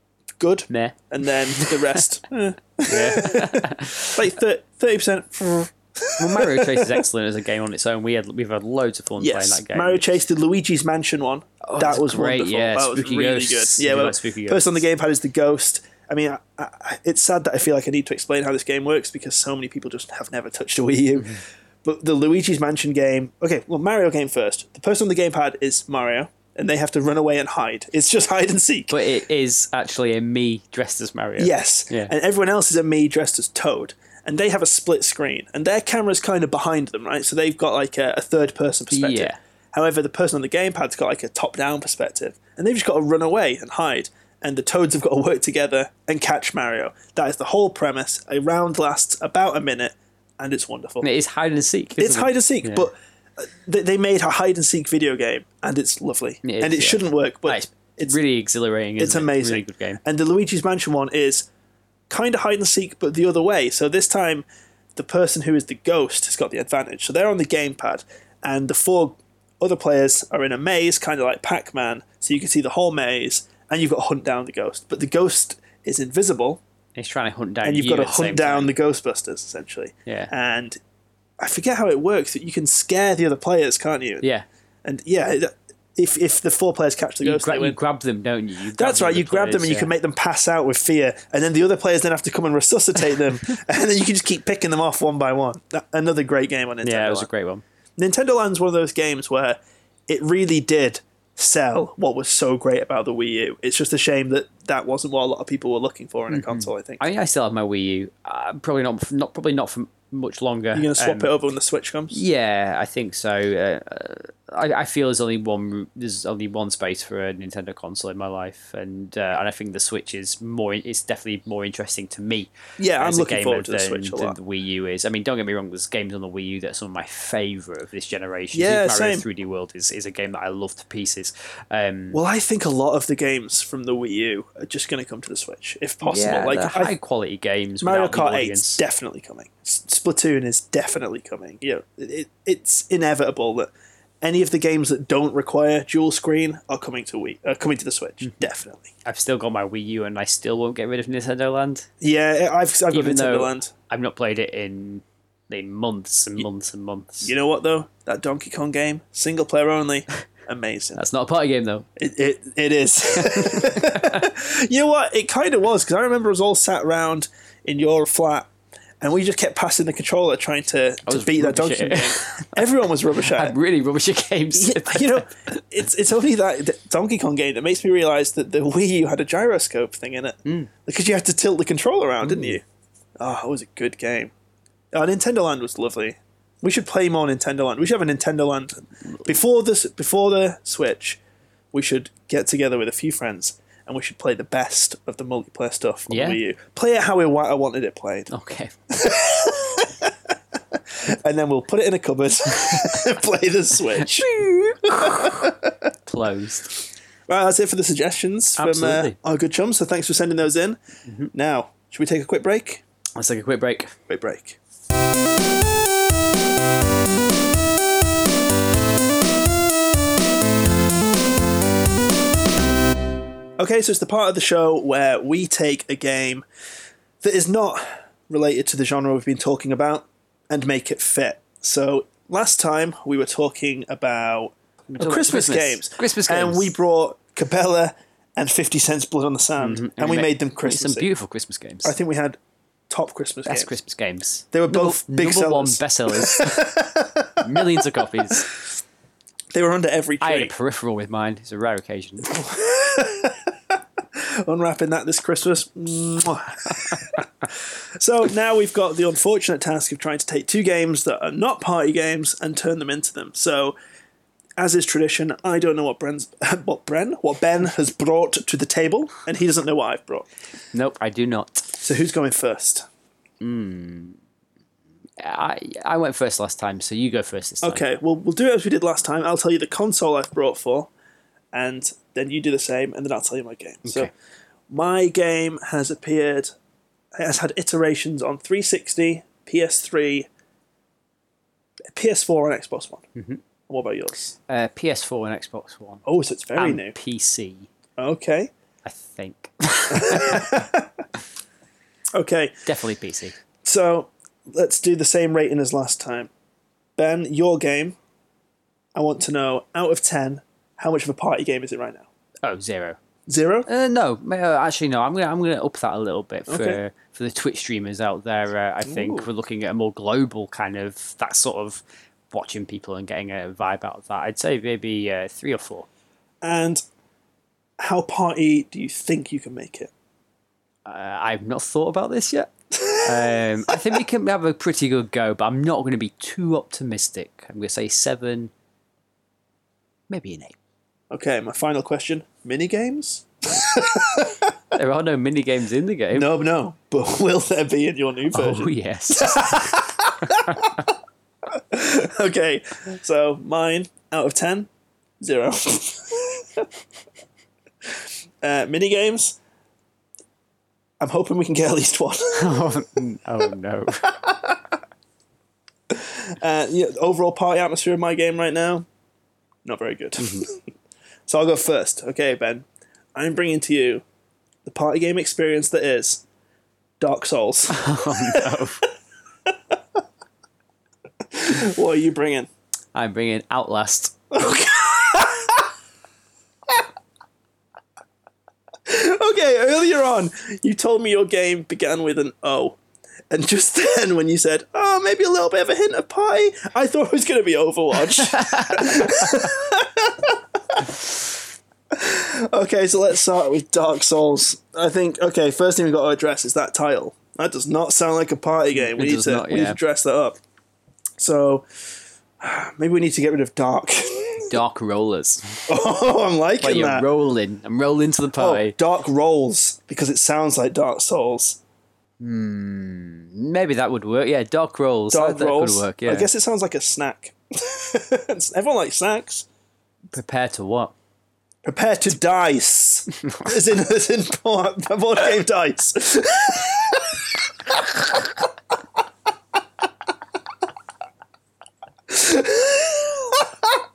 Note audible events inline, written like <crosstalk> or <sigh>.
good, Meh. and then the rest <laughs> eh, Yeah. <laughs> like thirty percent. <laughs> well, Mario Chase is excellent as a game on its own. We had we've had loads of fun Yes, playing that game. Mario Chase, the Luigi's Mansion one. Oh, that was great, wonderful. yeah, that was Spooky really Ghosts. good. Yeah, well, like Spooky person on the gamepad is the Ghost. I mean, I, I, it's sad that I feel like I need to explain how this game works because so many people just have never touched a Wii U. <laughs> But the Luigi's Mansion game. Okay, well, Mario game first. The person on the gamepad is Mario, and they have to run away and hide. It's just hide and seek. But it is actually a me dressed as Mario. Yes. Yeah. And everyone else is a me dressed as Toad. And they have a split screen. And their camera's kind of behind them, right? So they've got like a, a third person perspective. Yeah. However, the person on the gamepad's got like a top down perspective. And they've just got to run away and hide. And the Toads have got to work together and catch Mario. That is the whole premise. A round lasts about a minute, and it's wonderful. And it is hide and seek. It's it? hide and seek, Yeah. but uh, they, made a hide and seek video game, and it's lovely. It is, and it yeah. shouldn't work, but it's, it's really exhilarating. It's it? amazing. Really good game. And the Luigi's Mansion one is kind of hide and seek, but the other way. So this time, the person who is the ghost has got the advantage. So they're on the gamepad, and the four other players are in a maze, kind of like Pac Man. So you can see the whole maze, and you've got to hunt down the ghost. But the ghost is invisible, He's trying to hunt down. and you've you got to at the same hunt down time. the Ghostbusters essentially. Yeah. And I forget how it works. That you can scare the other players, can't you? Yeah. And yeah, if if the four players catch the You, ghost, gra- you grab them, don't you? you That's right. You grab them players, and you can make them pass out with fear, and then the other players then have to come and resuscitate them, <laughs> and then you can just keep picking them off one by one. Another great game on Nintendo. Yeah, it was a Land. great one. Nintendo Land's one of those games where it really did sell what was so great about the Wii U. It's just a shame that that wasn't what a lot of people were looking for in a console. I think. I mean, I still have my Wii U. Uh, probably not, not, probably not for much longer. You're going to swap Um, it over when the Switch comes? Yeah, I think so. Uh, I, I feel there's only one there's only one space for a Nintendo console in my life, and uh, and I think the Switch is more. It's definitely more interesting to me. Yeah, I'm a looking forward to the than- Switch a lot. the Wii U is. I mean, don't get me wrong. There's games on the Wii U that are some of my favorite of this generation. Yeah, Mario same. 3D World is, is a game that I love to pieces. Um, Well, I think a lot of the games from the Wii U are just going to come to the Switch, if possible. yeah, like they're I- high quality games. Mario Kart 8 audience. is definitely coming. Splatoon is definitely coming. You know, it, it, it's inevitable that any of the games that don't require dual screen are coming to Wii, uh, coming to the Switch. Mm-hmm. Definitely. I've still got my Wii U, and I still won't get rid of Nintendo Land. Yeah, I've I've got Nintendo Land. I've not played it in in months and months and months. You know what though? That Donkey Kong game, single player only, <laughs> amazing. That's not a party game though. It it, it is. <laughs> <laughs> you know what? It kind of was because I remember us all sat around in your flat. And we just kept passing the controller, trying to, to beat that Donkey game. <laughs> Everyone was rubbish at <laughs> it. I'm really rubbish at games. Yeah, <laughs> you know, it's it's only that that Donkey Kong game that makes me realize that the Wii U had a gyroscope thing in it Hmm. because you had to tilt the controller around, didn't hmm. you? Oh, it was a good game. Oh, Nintendo Land was lovely. We should play more Nintendo Land. We should have a Nintendo Land before this before the Switch. We should get together with a few friends and we should play the best of the multiplayer stuff on Yeah. Wii U. Play it how we I wanted it played, <laughs> okay. and then we'll put it in a cupboard and <laughs> play the Switch. <laughs> Closed. Right, that's it for the suggestions from uh, Absolutely. our good chums. So thanks for sending those in. Now, should we take a quick break? Let's take a quick break. Quick break. Okay, so it's the part of the show where we take a game that is not related to the genre we've been talking about and make it fit. So last time we were talking about Christmas, Christmas. games. Christmas And we brought Cabela and 50 Cents Blood on the Sand mm-hmm. and, we ma- made them Christmas. Some beautiful Christmas games. I think we had top Christmas Best games. Christmas games. They were Number- both big number one sellers. bestsellers. <laughs> Millions of copies. They were under every I had a peripheral with mine. It's a rare occasion. <laughs> Unwrapping that this Christmas. <laughs> So now we've got the unfortunate task of trying to take two games that are not party games and turn them into them. So, as is tradition, I don't know what Bren's, <laughs> what Bren, what Ben has brought to the table, and he doesn't know what I've brought. nope, I do not. So who's going first? Hmm. I I went first last time, so you go first this time. Okay, well we'll do it as we did last time. I'll tell you the console I've brought for, and then you do the same, and then I'll tell you my game. So, my game has appeared, has had iterations on 360, PS3, PS4, and Xbox One. Mm-hmm. What about yours? Uh, PS4 and Xbox One. Oh, so it's very and new. PC, Okay, I think. <laughs> <laughs> okay. Definitely PC. So let's do the same rating as last time. Ben, your game. I want to know out of ten, how much of a party game is it right now? Oh, zero. Zero. Uh, no, uh, actually, no. I'm gonna I'm gonna up that a little bit for Okay. for the Twitch streamers out there. Uh, I think Ooh. we're looking at a more global kind of that sort of watching people and getting a vibe out of that. I'd say maybe uh, three or four. And how party do you think you can make it? Uh, I've not thought about this yet. <laughs> um, I think we can have a pretty good go, but I'm not going to be too optimistic. I'm going to say seven, maybe an eight. Okay, my final question: mini games? <laughs> There are no mini games in the game. No, no. But <laughs> will there be in your new version? Oh yes. <laughs> Okay, so mine out of ten, zero. uh, mini games. I'm hoping we can get at least one. oh, oh no. Uh, yeah, overall party atmosphere of my game right now, not very good. So I'll go first. Okay, Ben, I'm bringing to you the party game experience that is Dark Souls. <laughs> Oh no. <laughs> what are you bringing? I'm bringing Outlast. Okay, earlier on, you told me your game began with an O. And just <laughs> then, when you said, oh, maybe a little bit of a hint of party, I thought it was going to be Overwatch. Okay, so let's start with Dark Souls. I think, okay, first thing we've got to address is that title. That does not sound like a party game. We It need to not, we need to dress that up. So maybe we need to get rid of dark. <laughs> Dark rollers. oh, I'm liking Like you're that. rolling. I'm rolling to the oh, party. dark rolls because it sounds like Dark Souls. Hmm, Maybe that would work. Yeah, dark rolls. Dark that, rolls. That could work. Yeah. I guess it sounds like a snack. <laughs> Everyone likes snacks. Prepare to what? Prepare to dice. <laughs> as in, as in board, board game dice. so